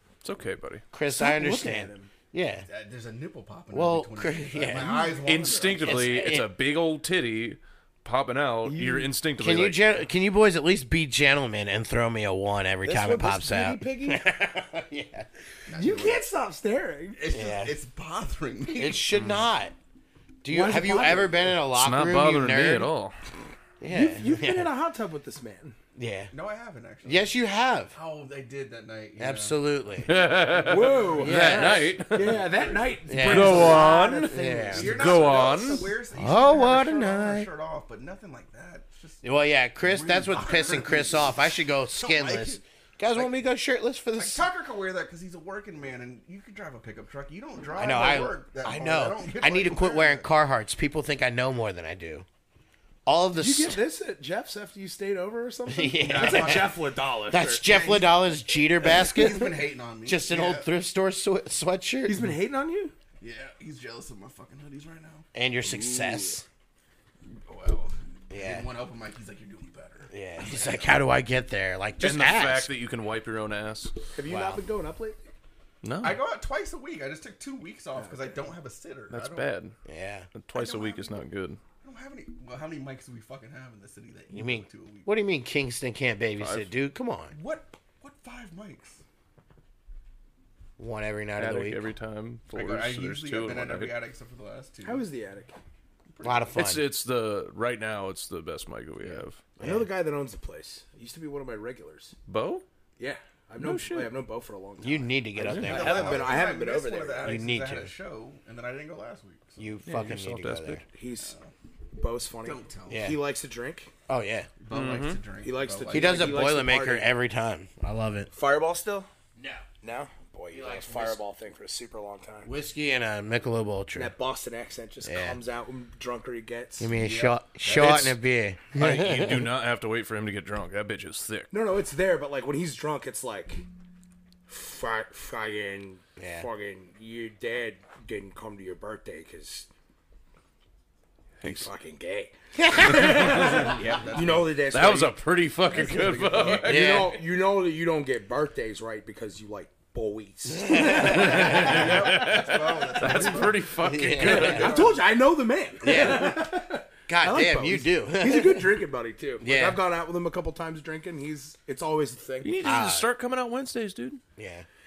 it's okay, buddy. Chris, I understand. Yeah, Uh, There's a nipple popping. Well, out between cr- yeah. my eyes. water. Instinctively, It's- it's, a big old titty popping out. You're instinctively can you like, gen- can you boys at least be gentlemen and throw me a one every time it pops out? Piggy? You can't stop staring. It's, just- Yeah. it's bothering me. It should not. Do you Why is it have you bothering ever been in a it's locker not room? bothering you me nerd? at all. Yeah, You've been in a hot tub with this man. yeah. no, I haven't actually. Yes, you have. How they did that night. yeah. Absolutely. Whoa. That night, Yeah, that night. Yeah. brings Go a lot of on. things. Yeah. You're not Go supposed on. to wear- so you Oh, should have what a shirt on or night. Shirt off, but nothing like that. It's just Well, yeah, Chris. That's what's Really? pissing Chris off. I should go skinless. it. Guys, want me to go shirtless for like this? Tucker can wear that because he's a working man, and you can drive a pickup truck. You don't drive. I know. or I work that I hard. know. don't get I why need to you quit wear wearing that. Carhartts. People think I know more than I do. All of the You get st- this at Jeff's after you stayed over or something? Yeah. That's a Jeff LaDolla. that's shirt. Jeff Ladalla's Jeter He's basket. been hating on me. Just an yeah. old thrift store swe- sweatshirt. He's been hating on you? Yeah, he's jealous of my fucking hoodies right now. and your success. Well, Yeah. In one open mic, he's like, "You're doing better." Yeah. He's like, how do I get there? Like, just and the ask. fact that you can wipe your own ass. Have you not been going up lately? No, I go out twice a week. I just took two weeks off because I don't have a sitter. that's I don't, bad. yeah. Twice a don't week have is not good. I don't have any. Well, how many mics do we fucking have in the city that you, You mean go to a week? what do you mean Kingston can't babysit, dude? Come on, What? What five mics? one every night of the Attic week. every time. I, Floors, go, I so there's usually two have been in at one every night. attic except for the last two. How is the attic? A lot of fun. It's it's the right now. It's the best mic that we have. I know the guy that owns the place. He used to be one of my regulars. Bo, Yeah. I've known shit. I've known Bo for a long time. you need to get up there. No, haven't been- no, I haven't been missed over one of there. the attics You need since I had to. a show, and then I didn't go last week. So. You fucking need to soft go ass there. bitch. He's Bo's funny. Don't tell. Yeah. He likes to drink. Oh yeah, Bo likes to drink. He likes Bo to- likes he does Like, a he likes to boilermaker party. every time. I love it. Fireball still? No No. Boy, you like Fireball thing for a super long time. whiskey and a Michelob Ultra. That Boston accent just Yeah. comes out when drunker he gets. Give me a shot, shot It's- and a beer. Like, you do not have to wait for him to get drunk. That bitch is thick. No, no, it's there, but like when he's drunk, it's like, "Fi- fucking, Yeah. fucking, your dad didn't come to your birthday because he's fucking gay. yeah, you know that that's That why was you, a pretty fucking good Bo. you Yeah. know you know that you don't get birthdays right because you like boys. Oh, that's That's pretty fucking good. I told you, I know the man. God like damn, Bo. you do. He's a good drinking buddy too. Like, Yeah. I've gone out with him a couple times drinking. He's it's always a thing. You need to Ah. just start coming out Wednesdays, dude. yeah,